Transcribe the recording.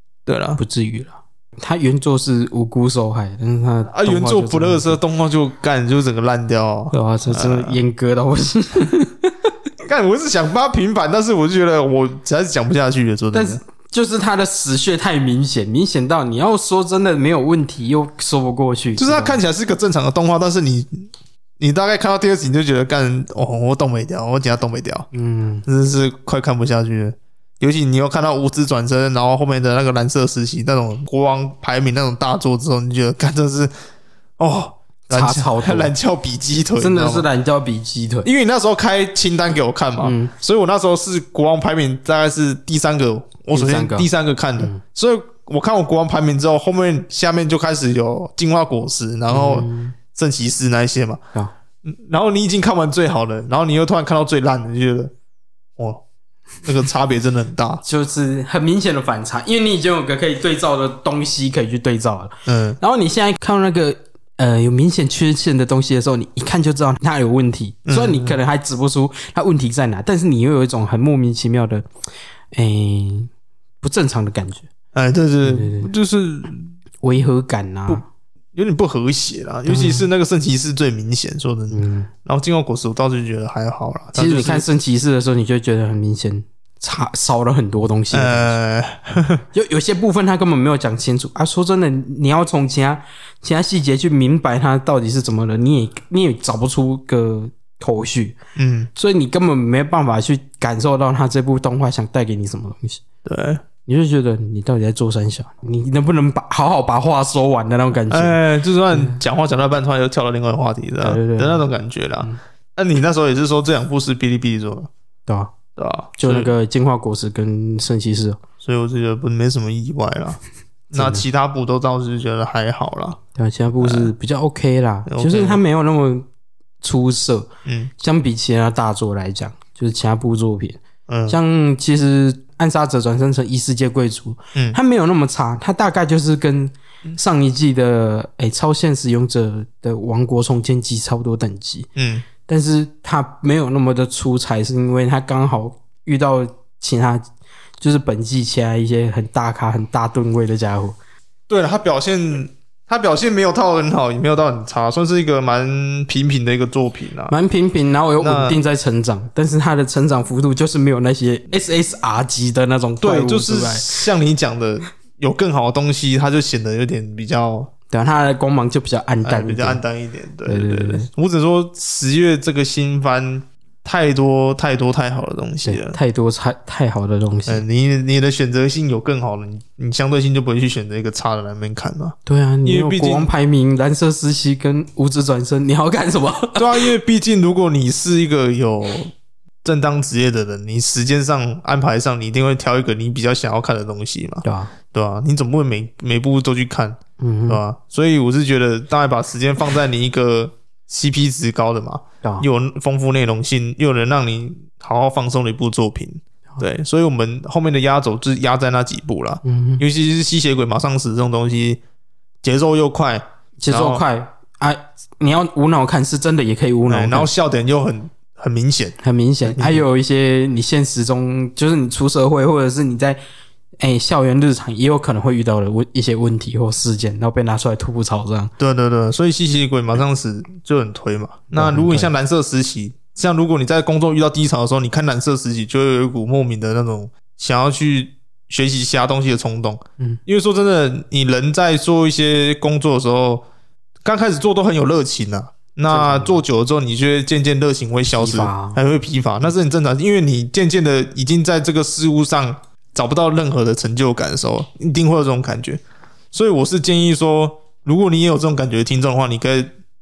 对了，不至于了。他原作是无辜受害，但是他的啊，动画原作就不真的乐色，动画就干就整个烂掉、哦。对啊，这真的阉割到不行。干，我是想帮他平反，但是我就觉得我实在是讲不下去了，说真但的。是就是他的死穴太明显，明显到你要说真的没有问题，又说不过去。就是它知道吗看起来是个正常的动画，但是你你大概看到第二集你就觉得干，哦，我动没掉，我讲动没掉，嗯，真的是快看不下去了。尤其你又看到无知转身，然后后面的那个蓝色实习那种国王排名那种大作之后，你就觉得干真的是哦，差超多蓝教比鸡腿，真你的知道是吗懒觉比鸡腿。因为你那时候开清单给我看嘛，嗯所以我那时候是国王排名大概是第三个，我首第先三个嗯第三个看的，所以我看我国王排名之后，后面下面就开始有进化果实，然后圣骑士那一些嘛，啊，嗯然后你已经看完最好的，然后你又突然看到最烂的，你就觉得哇，那个差别真的很大 就是很明显的反差，因为你已经有个可以对照的东西可以去对照了。嗯，然后你现在看到那个呃有明显缺陷的东西的时候，你一看就知道它有问题，嗯虽然你可能还指不出它问题在哪，但是你又有一种很莫名其妙的，诶、不正常的感觉，哎，对对对对，就是违和感啊呐、有点不和谐啦，尤其是那个圣骑士最明显，说真的，嗯，然后进化果实我倒是觉得还好啦，其实你但看就是圣骑士的时候，你就觉得很明显差少了很多东西，呃。有有些部分他根本没有讲清楚啊。说真的，你要从其他其他细节去明白他到底是怎么了，你也你也找不出个头绪，嗯，所以你根本没办法去感受到他这部动画想带给你什么东西。对，你就觉得你到底在做三小？你能不能把好好把话说完的那种感觉？哎，就算讲话讲到一半，突然又跳到另外一个话题的嗯对对对嗯的那种感觉啦。那你那时候也是说这两部是哔哩哔哩做的，对吧？对吧？就那个进化果实跟圣骑士，所以，所以我是觉得不没什么意外啦。 那其他部都倒是觉得还好啦，对啊吧？其他部是比较 OK 啦，嗯就是 OK 它没有那么出色。嗯相比其他大作来讲，就是其他部作品，嗯，像其实《暗杀者转生成异世界贵族》，嗯它没有那么差，它大概就是跟上一季的诶、超现实勇者的王国重建机差不多等级，嗯但是它没有那么的出彩，是因为它刚好遇到其他就是本季其他一些很大咖、很大吨位的家伙，对了，他表现他表现没有到很好，也没有到很差，算是一个蛮平平的一个作品啦。蛮平平，然后有那稳定在成长，嗯但是它的成长幅度就是没有那些 SSR 级的那种怪对，物就是出来像你讲的，有更好的东西，它就显得有点比较对啊，它的光芒就比较暗哎淡比一较暗点。淡一点。对对对对对对，我只能说十月这个新番太多太多太好的东西对，了。太多太太好的东西。嗯，你你的选择性有更好的，你你相对性就不会去选择一个差的来面看嘛。对啊，你因为有毕竟国王排名、蓝色时期跟五指转身，你还要干什么？ 对啊，因为毕竟如果你是一个有正当职业的人，你时间上安排上，你一定会挑一个你比较想要看的东西嘛，对啊， 对吧、你总不会每每部都去看，嗯对啊哼，吧、所以我是觉得，大概把时间放在你一个 CP 值高的嘛，对啊，又有丰富内容性，又能让你好好放松的一部作品。对，所以我们后面的压轴就是压在那几部啦，嗯哼，尤其是吸血鬼马上死这种东西，节奏又快，节奏快啊！你要无脑看，是真的也可以无脑哎看，然后笑点又很很明显。很明显，还有一些你现实中，就是你出社会，或者是你在哎校园日常，也有可能会遇到的问一些问题或事件，然后被拿出来吐槽这样。对对对，所以吸血鬼马上死就很推嘛。那如果你像蓝色时期，像如果你在工作遇到低潮的时候，你看蓝色时期，就会有一股莫名的那种想要去学习其他东西的冲动。嗯，因为说真的，你人在做一些工作的时候，刚开始做都很有热情啊。那做久了之后，你就会渐渐热情会消失疲乏，还会疲乏，那是很正常，因为你渐渐的已经在这个事物上找不到任何的成就感的时候，一定会有这种感觉。所以我是建议说，如果你也有这种感觉的听众的话，你可以